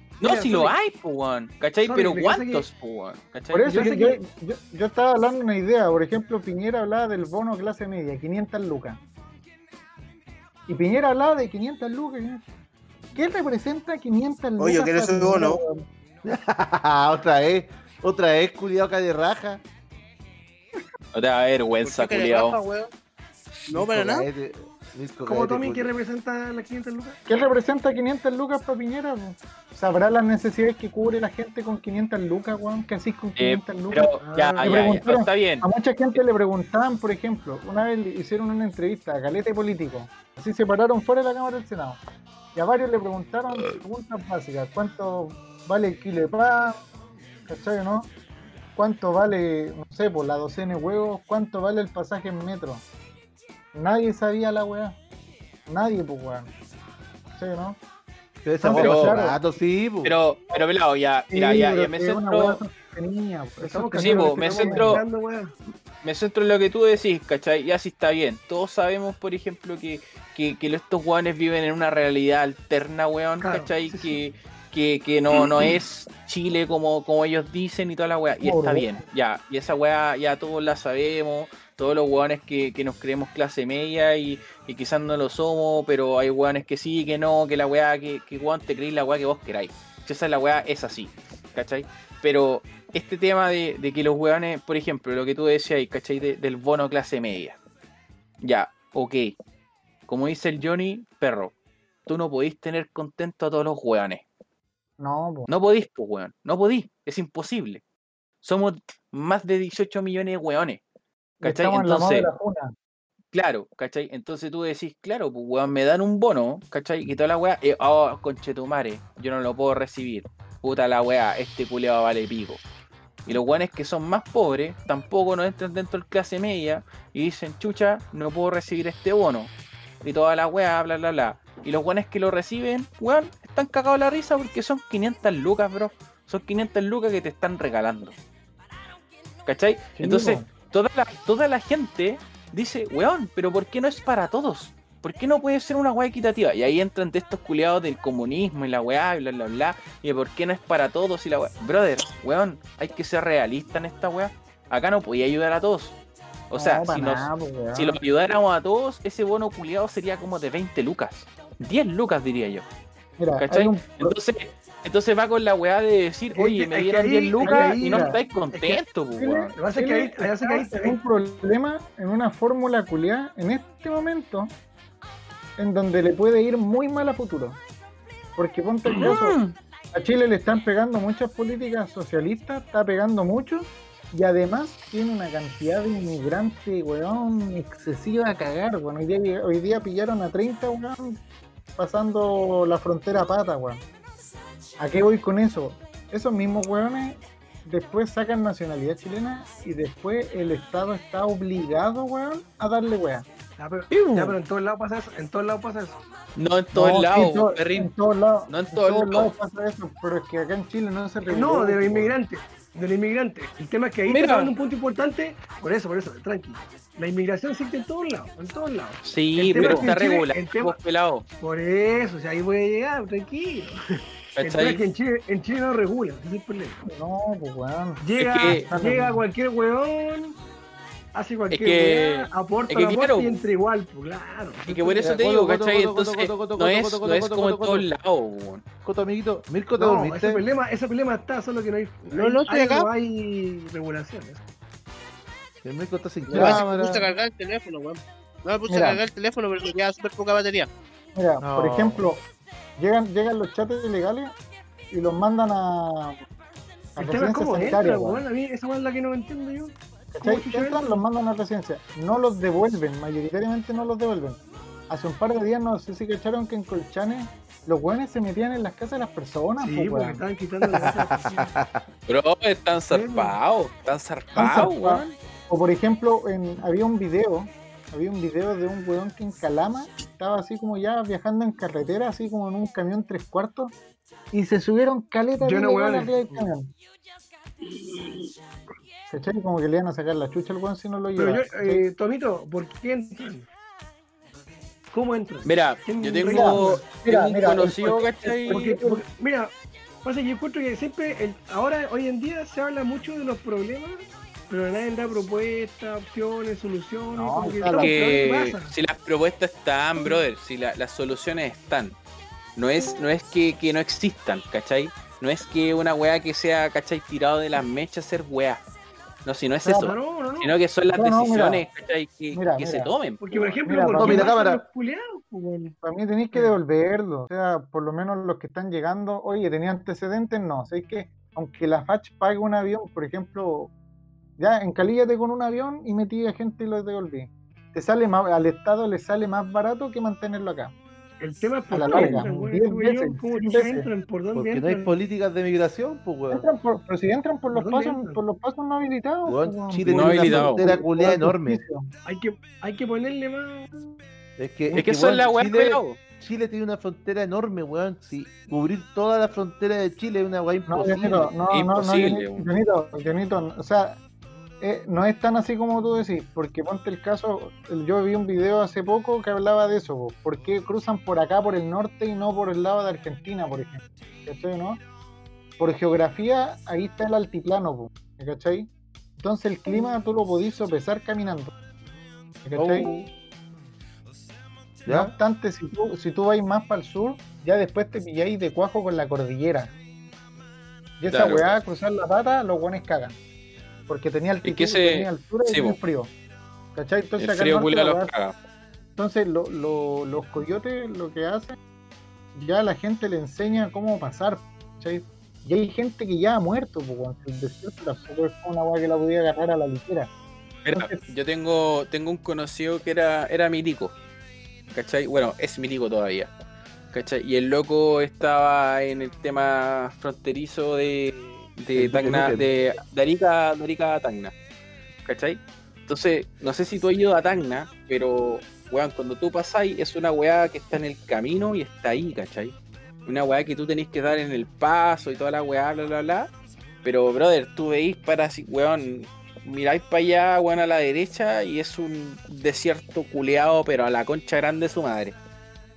no, Mira, si lo Sonic. hay, po, weón, ¿cachai? Sonic, Pero lo que pasa cuántos, po, weón, ¿cachai? Por eso Yo yo, sé yo, yo- yo estaba hablando una idea. Por ejemplo, Piñera hablaba del bono clase media, 500 lucas. Y Piñera hablaba de 500 lucas. ¿eh? ¿Qué representa 500 lucas? Oye, yo quiero para ese Piñera, bono. weón? otra vez, otra vez, culiado, calle raja. No te da vergüenza, culiao. No, para nada. Caete, Mirko Como Caete, Tommy que culiao. representa la 500 lucas. ¿Qué representa 500 lucas para Piñera? weón? ¿Sabrá las necesidades que cubre la gente con 500 lucas, weón? ¿Qué hacís con 500 lucas? Eh, Pero, ya, Ah, ya, me ya, preguntaron. está bien. A mucha gente le preguntaban, por ejemplo, una vez le hicieron una entrevista a Caleta y Político, así se pararon fuera de la Cámara del Senado, y a varios le preguntaron preguntas básicas, ¿cuánto vale el kilo de pan? ¿Cachai, no? ¿Cuánto vale, no sé, por la docena de huevos? ¿Cuánto vale el pasaje en metro? Nadie sabía la weá. Nadie, pues weón. ¿Cachai, no? Pero esa No, weá pero- pasó rato, sí, po. Pero, pero, pelado, ya, mira, Sí, ya, pero ya me es una centro. weá sostenida, pues. Estamos Sí, cachando po, que me estamos centro- mezclando, weón. me centro en lo que tú decís, ¿cachai? Ya sí está bien. Todos sabemos, por ejemplo, que, que, que estos hueones viven en una realidad alterna, weón, Claro, ¿cachai? sí, que, que, que no, no es Chile como, como ellos dicen y toda la weá. Y está Pobre. bien, ya. Y esa weá ya todos la sabemos. Todos los hueones que, que nos creemos clase media y, y quizás no lo somos, pero hay hueones que sí, que no, que la weá, que, que weón te creís la weá que vos queráis. Si esa es la weá, es así, ¿cachai? Pero este tema de, de que los hueones, por ejemplo, lo que tú decías, ahí, ¿cachai? De- del bono clase media. Ya, ok. Como dice el Johnny, perro, tú no podís tener contento a todos los hueones. No, pues. No podís, pues, weón. No podís. Es imposible. Somos más de 18 millones de hueones. ¿Cachai? Estamos en la mano de Entonces, la juna. Claro, ¿cachai? Entonces tú decís, claro, pues weón, me dan un bono, ¿cachai? Y toda la weá, eh, oh, conchetumare, yo no lo puedo recibir. Puta la weá, este culeado vale pico. Y los weones que son más pobres tampoco no entran dentro del clase media y dicen, chucha, no puedo recibir este bono. Y toda la weá, bla, bla, bla. Y los weones que lo reciben, weón, están cagados la risa porque son 500 lucas, bro. Son 500 lucas que te están regalando. ¿Cachai? Entonces, toda la, toda la gente dice, weón, pero ¿por qué no es para todos? ¿Por qué no puede ser una weá equitativa? Y ahí entran de estos culiados del comunismo y la weá, y bla, bla, bla. Y de por qué no es para todos y la weá. Brother, weón, hay que ser realista en esta weá. Acá no podía ayudar a todos. O sea, si, nos, pues, si los ayudáramos a todos, ese bono culiado sería como de 20 lucas. 10 lucas, diría yo. Mira, hay ¿Cachai? un- Entonces, entonces va con la weá de decir, Es que- oye, me es que dieron ahí- 10 lucas ahí- y no mira, estáis es contentos, pues, Chile weón. Lo que pasa es que ahí- Chile lo que pasa es que está ahí- en un problema, en una fórmula culiada en este momento, en donde le puede ir muy mal a futuro. Porque ponte el caso, a Chile le están pegando muchas políticas socialistas, está pegando mucho, y además tiene una cantidad de inmigrantes, weón, excesiva a cagar, weón. Hoy día, hoy día pillaron a 30, weón, pasando la frontera a pata, weón. ¿A qué voy con eso? Esos mismos weones después sacan nacionalidad chilena y después el Estado está obligado, weón, a darle weá. Ya, pero, ya, pero en todos lados pasa eso. En todos lados pasa eso. No en todos No, sí, lados, en todo- perrín. En todos lados. No en todos lados. pasa eso, pero es que acá en Chile no se No, reguló, de los weón. inmigrantes. De los inmigrantes. El tema es que ahí Mira. está dando un punto importante. Por eso, por eso, tranqui. La inmigración existe en todos lados. En todos lados. Sí, El tema pero es que está en Chile- regular, el tema- vos pelado. Por eso, o sea, ahí voy a llegar, tranquilo. El tema es que ¿Cachai? en Chile, en Chile no regula. ese es el problema. No, pues weón. Llega, que- llega cualquier weón, hace cualquier Es que- weá, aporta es que la aporte claro. y entra igual, pues claro. Y que por eso te Coto, digo, coto, ¿cachai? coto, coto, Entonces, coto, coto, no es, coto, no es coto, como en coto, todos coto. lados, weón. Coto, amiguito, Mirko, ¿te No, ese dormiste? problema, ese problema está, solo que no hay, No, no, estoy hay- acá. no hay ¿eh? regulaciones. El Mirko está sin Lo que pasa es que me cámara. puse a cargar el teléfono, weón. No me puse Mira. a cargar el teléfono porque quedaba súper poca batería. Mira, No. por ejemplo, llegan, llegan los chates ilegales y los mandan a. a El tema es residencia cómo sanitaria, entra, weón. weón. A mí esa weá es la que no entiendo yo. ¿Cachai? ¿Cómo chucha Entran, entra? los mandan a residencia. No los devuelven, mayoritariamente no los devuelven. Hace un par de días no sé si cacharon que en Colchane los hueones se metían en las casas de las personas. Sí, pues, porque weón. Ah, estaban quitando la casa. Bro, están zarpados, están zarpados, zarpados. weón. O por ejemplo, en- había un video, había un video de un weón que en Calama estaba así como ya viajando en carretera, así como en un camión tres cuartos, y se subieron caletas Lleno de ilegales hueones. arriba del camión. ¿Cachai? Como que le iban a sacar la chucha al weón si no lo Pero lleva. yo, eh, Tomito, ¿por qué entran? ¿Cómo entran? Mira, yo tengo, Mira, tengo un mira, el- conocido, el- ¿cachai? Porque, porque- mira, pasa que yo encuentro que siempre, el- ahora, hoy en día, se habla mucho de los problemas, pero nadie da propuestas, opciones, soluciones. No, como que está la- estamos que clavados en masa. si las propuestas están, brother, si la- las soluciones están, no es, no es que, que no existan, ¿cachai? No es que una weá que sea, ¿cachai? Tirado de las mechas ser weá. No, si no es Claro, eso, No, no, no. sino que son las No, no, mira. decisiones, ¿cachai? Que, Mira, que se mira. tomen. Porque, por ejemplo, Mira, ¿por no, qué mira, pasan cámara. los culiados, pues, bueno? Para mí tenéis que devolverlo. O sea, por lo menos los que están llegando, oye, ¿tenía antecedentes? No. sé que aunque la FACH pague un avión, por ejemplo, ya encalíllate con un avión y metí a gente y lo devolví. Te sale más, al Estado le sale más barato que mantenerlo acá. El tema es A por la qué larga, entran, güey, diez digo yo, veces, ¿Cómo diez chucha veces. entran? ¿Por dónde Porque no hay entran? políticas de migración, pues, weón. Entran por- pero si entran por los ¿Dónde pasos, entran? por los pasos no habilitados. pues, Weón, weón. Chile No tiene una habilitado. frontera culiada enorme. Hay que, hay que ponerle más. Es que, Es que eso es weón, la weá, Chile, pelado. Chile tiene una frontera enorme, weón. Si cubrir toda la frontera de Chile es una weá No, imposible. Dionito, no, no, no, Imposible, Dionito, weón. Dionito, Dionito, o sea, eh, no es tan así como tú decís, porque ponte el caso, el- yo vi un video hace poco que hablaba de eso, po, ¿por qué cruzan por acá, por el norte y no por el lado de Argentina, por ejemplo? ¿Cachai, no? Por geografía, ahí está el altiplano, po, ¿me ¿cachai? Entonces el clima tú lo podís sopesar caminando, ¿me Oh. ¿cachai? No ¿Ya? obstante, si tú, si tú vas más para el sur, ya después te pilláis de cuajo con la cordillera. Y esa Claro. weá, cruzar la pata, los guanes cagan. Porque tenía altitud, que ese- tenía altura y sí, tenía po. frío. ¿Cachai? Entonces El acá al frío norte culiao la los weá- caga. entonces lo- lo- los coyotes lo que hacen, ya la gente le enseña cómo pasar. ¿cachai? Y hay gente que ya ha muerto, po, weón. el desierto tampoco es una weá que la podía agarrar a la ligera. Mira, yo tengo, tengo un conocido que era, era milico. ¿Cachai? Bueno, es milico todavía. ¿Cachai? Y el loco estaba en el tema fronterizo de, de El Tacna, Duque Nukem. de, de Arica, de Arica a Tacna. ¿Cachai? Entonces, no sé si tú has ido a Tacna, pero, weón, cuando tú pasáis, es una weá que está en el camino y está ahí, ¿cachai? Una weá que tú tenés que dar en el paso y toda la weá, bla, bla, bla. Pero, brother, tú veis para así, weón, miráis para allá, weón, a la derecha y es un desierto culeado, pero a la concha grande de su madre.